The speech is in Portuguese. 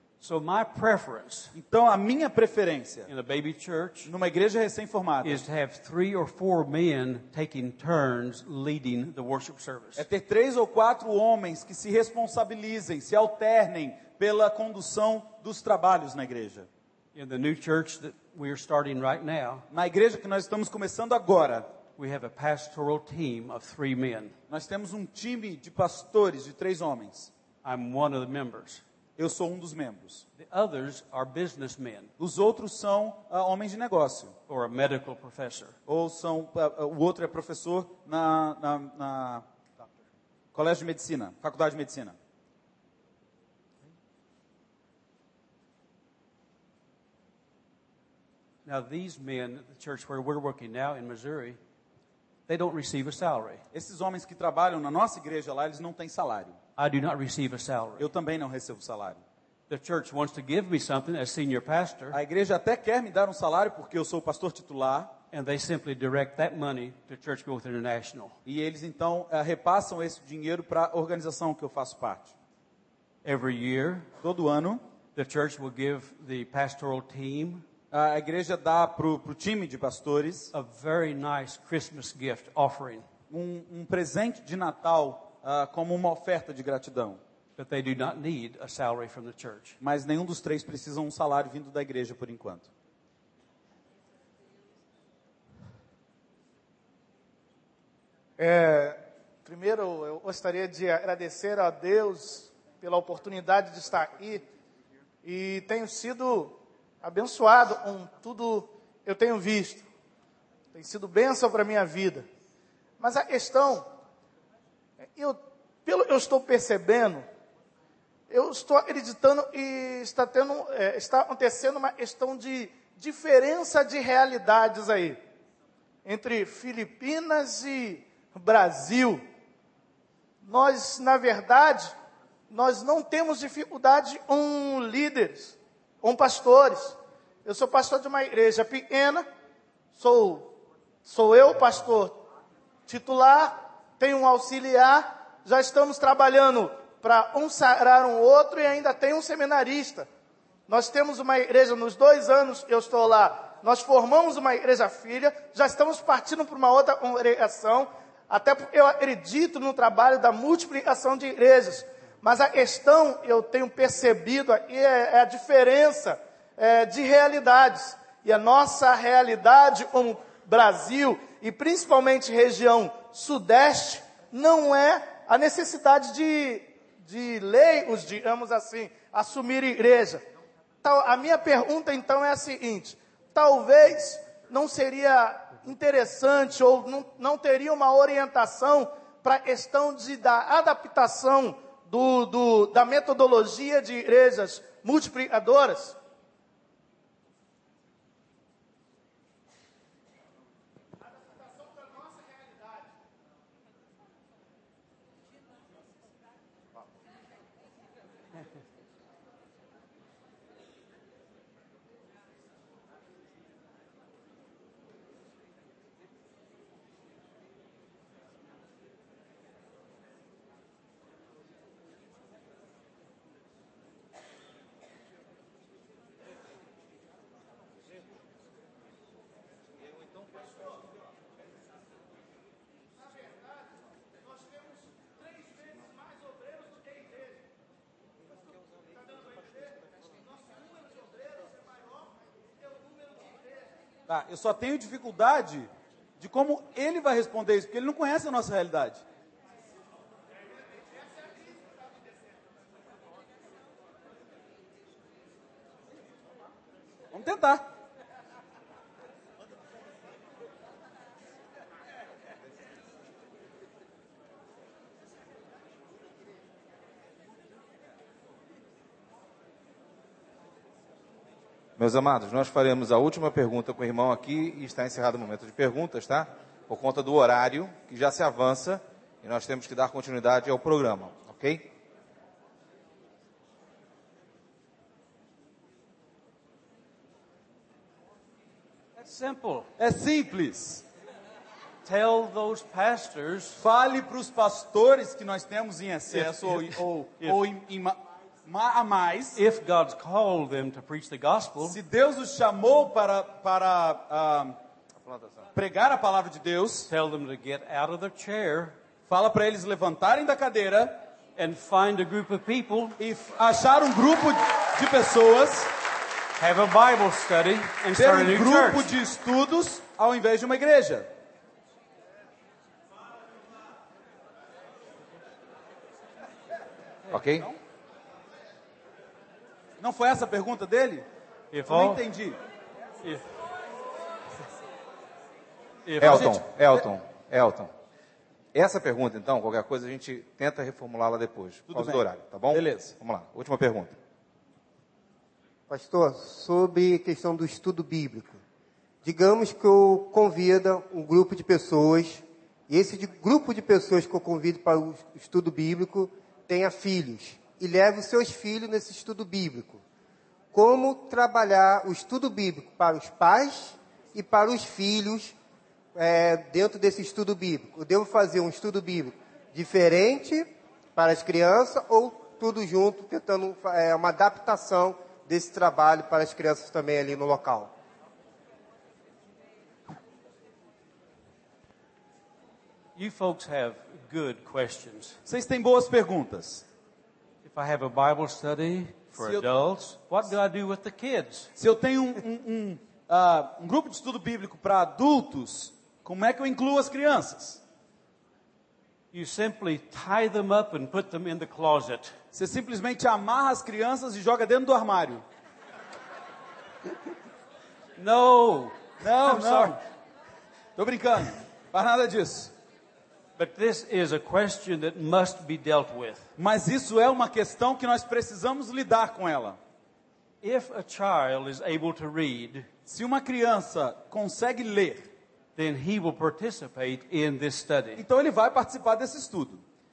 So my preference Então, a minha preferência in a baby church numa igreja recém-formada is to have three or four men taking turns leading the worship service. é ter três ou quatro homens que se responsabilizem, se alternem pela condução dos trabalhos na igreja. In the new church that we are starting right now, Na igreja que nós estamos começando agora, we have a pastoral team of three men. Nós temos um time de pastores de três homens. I'm one of the members. Eu sou um dos membros. The others are businessmen Os outros são ah, homens de negócio. or a medical professor. Ou são ah, ah, o outro é professor na, na, na colégio de medicina, faculdade de medicina. Now, these men at the church where we're working now in Missouri, they don't receive a salary. Esses homens que trabalham na nossa igreja lá, eles não têm salário. I do not receive a salary. Eu também não recebo salário. The church wants to give me something as senior pastor, A igreja até quer me dar um salário porque eu sou o pastor titular and they simply direct that money to Church Growth International. e eles então ah, repassam esse dinheiro para a organização que eu faço parte. Every year, Todo ano the church will give the pastoral team a igreja dá para o time de pastores a very nice Christmas gift offering, um, um presente de Natal ah, como uma oferta de gratidão. but they do not need a salary from the church. Mas nenhum dos três precisa um salário vindo da igreja por enquanto. É, primeiro, eu gostaria de agradecer a Deus pela oportunidade de estar aqui e tenho sido abençoado com tudo eu tenho visto. Tem sido bênção para a minha vida. Mas a questão, é, eu, pelo que eu estou percebendo, eu estou acreditando e está, tendo, é, está acontecendo uma questão de diferença de realidades aí entre Filipinas e Brasil. Nós, na verdade, nós não temos dificuldade com líderes, com pastores. Eu sou pastor de uma igreja pequena, sou, sou eu pastor titular, tenho um auxiliar, já estamos trabalhando para um sarar um outro e ainda tem um seminarista. Nós temos uma igreja, nos dois anos que eu estou lá, nós formamos uma igreja filha, já estamos partindo para uma outra congregação, até porque eu acredito no trabalho da multiplicação de igrejas. Mas a questão, eu tenho percebido aqui, é, é a diferença é, de realidades. E a nossa realidade como Brasil, e principalmente região sudeste, não é a necessidade de, de leigos, digamos assim, assumir igreja. Tal- a minha pergunta então é a seguinte: talvez não seria interessante ou não, não teria uma orientação para a questão de, da adaptação do, do- da metodologia de igrejas multiplicadoras? Tá, eu só tenho dificuldade de como ele vai responder isso, porque ele não conhece a nossa realidade. Vamos tentar. Meus amados, nós faremos a última pergunta com o irmão aqui e está encerrado o momento de perguntas, tá? Por conta do horário que já se avança e nós temos que dar continuidade ao programa, ok? That's simple. É simples. Tell those pastors Fale para os pastores que nós temos em excesso ou, ou, ou em, em ma- ma- a mais. if God's called them to preach the gospel, Se Deus os chamou para, para ah, pregar a palavra de Deus, tell them to get out of their chair fala para eles levantarem da cadeira and find a group of people, e f- achar um grupo de pessoas, have a Bible study, and ter start a um new grupo church. de estudos ao invés de uma igreja. Ok? Não foi essa a pergunta dele? If Eu não all, entendi. if, if all- É, Elton, Elton, Elton. Essa pergunta, então, qualquer coisa, a gente tenta reformulá-la depois, por causa bem. do horário, tá bom? Beleza. Vamos lá, última pergunta. Pastor, sobre questão do estudo bíblico. Digamos que eu convida um grupo de pessoas, e esse de- grupo de pessoas que eu convido para o estudo bíblico tenha filhos, e leve os seus filhos nesse estudo bíblico. Como trabalhar o estudo bíblico para os pais e para os filhos é, dentro desse estudo bíblico? Eu devo fazer um estudo bíblico diferente para as crianças ou tudo junto, tentando fa- é, uma adaptação desse trabalho para as crianças também ali no local? you folks have good questions. Vocês têm boas perguntas. If I have a Bible study for Se eu- adults, what do I do with the kids? Se eu tenho um, um- um, ah, um grupo de estudo bíblico para adultos, como é que eu incluo as crianças? You simply tie them up and put them in the closet. Você simplesmente amarra as crianças e joga dentro do armário. No, Não, I'm sorry. não. Tô brincando. Faz nada disso. But this is a question that must be dealt with. Mas isso é uma questão que nós precisamos lidar com ela. If a child is able to read, Se uma criança consegue ler, then he will participate in this study. então ele vai participar desse estudo.